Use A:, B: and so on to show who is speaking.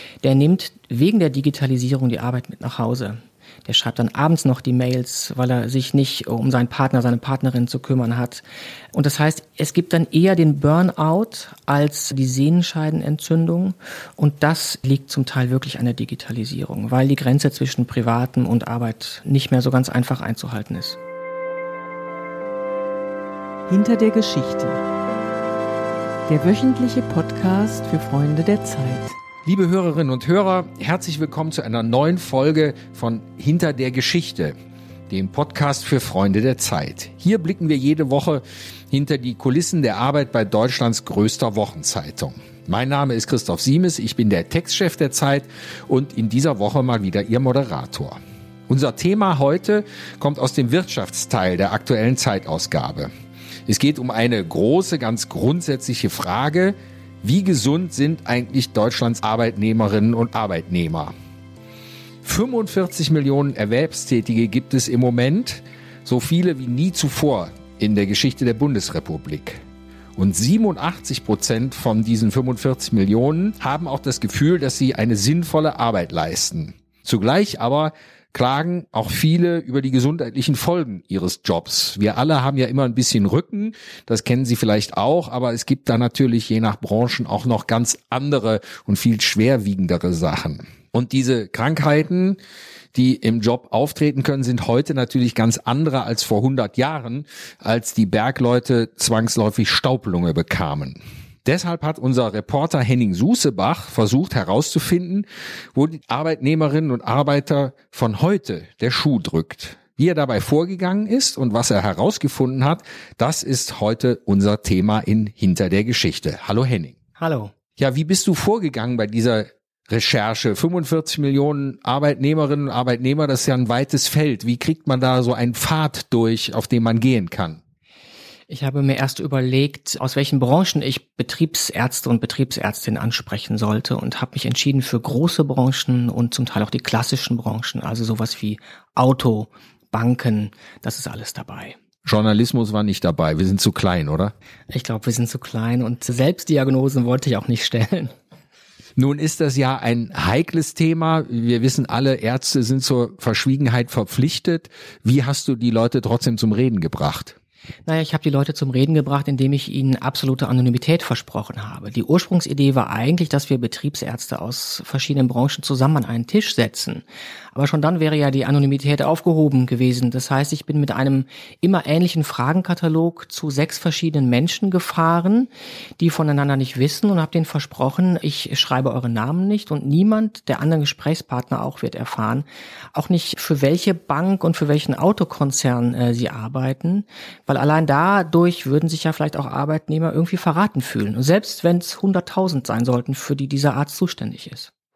A: der nimmt wegen der Digitalisierung die Arbeit mit nach Hause. Der schreibt dann abends noch die Mails, weil er sich nicht um seinen Partner, seine Partnerin zu kümmern hat. Und das heißt, es gibt dann eher den Burnout als die Sehenscheidenentzündung. Und das liegt zum Teil wirklich an der Digitalisierung, weil die Grenze zwischen Privatem und Arbeit nicht mehr so ganz einfach einzuhalten ist.
B: Hinter der Geschichte. Der wöchentliche Podcast für Freunde der Zeit.
C: Liebe Hörerinnen und Hörer, herzlich willkommen zu einer neuen Folge von Hinter der Geschichte, dem Podcast für Freunde der Zeit. Hier blicken wir jede Woche hinter die Kulissen der Arbeit bei Deutschlands größter Wochenzeitung. Mein Name ist Christoph Siemes, ich bin der Textchef der Zeit und in dieser Woche mal wieder Ihr Moderator. Unser Thema heute kommt aus dem Wirtschaftsteil der aktuellen Zeitausgabe. Es geht um eine große, ganz grundsätzliche Frage, wie gesund sind eigentlich Deutschlands Arbeitnehmerinnen und Arbeitnehmer? 45 Millionen Erwerbstätige gibt es im Moment, so viele wie nie zuvor in der Geschichte der Bundesrepublik. Und 87 Prozent von diesen 45 Millionen haben auch das Gefühl, dass sie eine sinnvolle Arbeit leisten. Zugleich aber klagen auch viele über die gesundheitlichen Folgen ihres Jobs. Wir alle haben ja immer ein bisschen Rücken, das kennen Sie vielleicht auch, aber es gibt da natürlich je nach Branchen auch noch ganz andere und viel schwerwiegendere Sachen. Und diese Krankheiten, die im Job auftreten können, sind heute natürlich ganz andere als vor 100 Jahren, als die Bergleute zwangsläufig Staublunge bekamen. Deshalb hat unser Reporter Henning Susebach versucht herauszufinden, wo die Arbeitnehmerinnen und Arbeiter von heute der Schuh drückt. Wie er dabei vorgegangen ist und was er herausgefunden hat, das ist heute unser Thema in Hinter der Geschichte. Hallo Henning.
A: Hallo.
C: Ja, wie bist du vorgegangen bei dieser Recherche? 45 Millionen Arbeitnehmerinnen und Arbeitnehmer, das ist ja ein weites Feld. Wie kriegt man da so einen Pfad durch, auf den man gehen kann?
A: Ich habe mir erst überlegt, aus welchen Branchen ich Betriebsärzte und Betriebsärztinnen ansprechen sollte und habe mich entschieden für große Branchen und zum Teil auch die klassischen Branchen, also sowas wie Auto, Banken, das ist alles dabei.
C: Journalismus war nicht dabei, wir sind zu klein, oder?
A: Ich glaube, wir sind zu klein und Selbstdiagnosen wollte ich auch nicht stellen.
C: Nun ist das ja ein heikles Thema. Wir wissen alle, Ärzte sind zur Verschwiegenheit verpflichtet. Wie hast du die Leute trotzdem zum Reden gebracht?
A: Naja, ich habe die Leute zum Reden gebracht, indem ich ihnen absolute Anonymität versprochen habe. Die Ursprungsidee war eigentlich, dass wir Betriebsärzte aus verschiedenen Branchen zusammen an einen Tisch setzen. Aber schon dann wäre ja die Anonymität aufgehoben gewesen. Das heißt, ich bin mit einem immer ähnlichen Fragenkatalog zu sechs verschiedenen Menschen gefahren, die voneinander nicht wissen und habe denen versprochen, ich schreibe eure Namen nicht und niemand der anderen Gesprächspartner auch wird erfahren, auch nicht für welche Bank und für welchen Autokonzern äh, sie arbeiten, weil allein dadurch würden sich ja vielleicht auch Arbeitnehmer irgendwie verraten fühlen. Und selbst wenn es 100.000 sein sollten, für die dieser Arzt zuständig ist.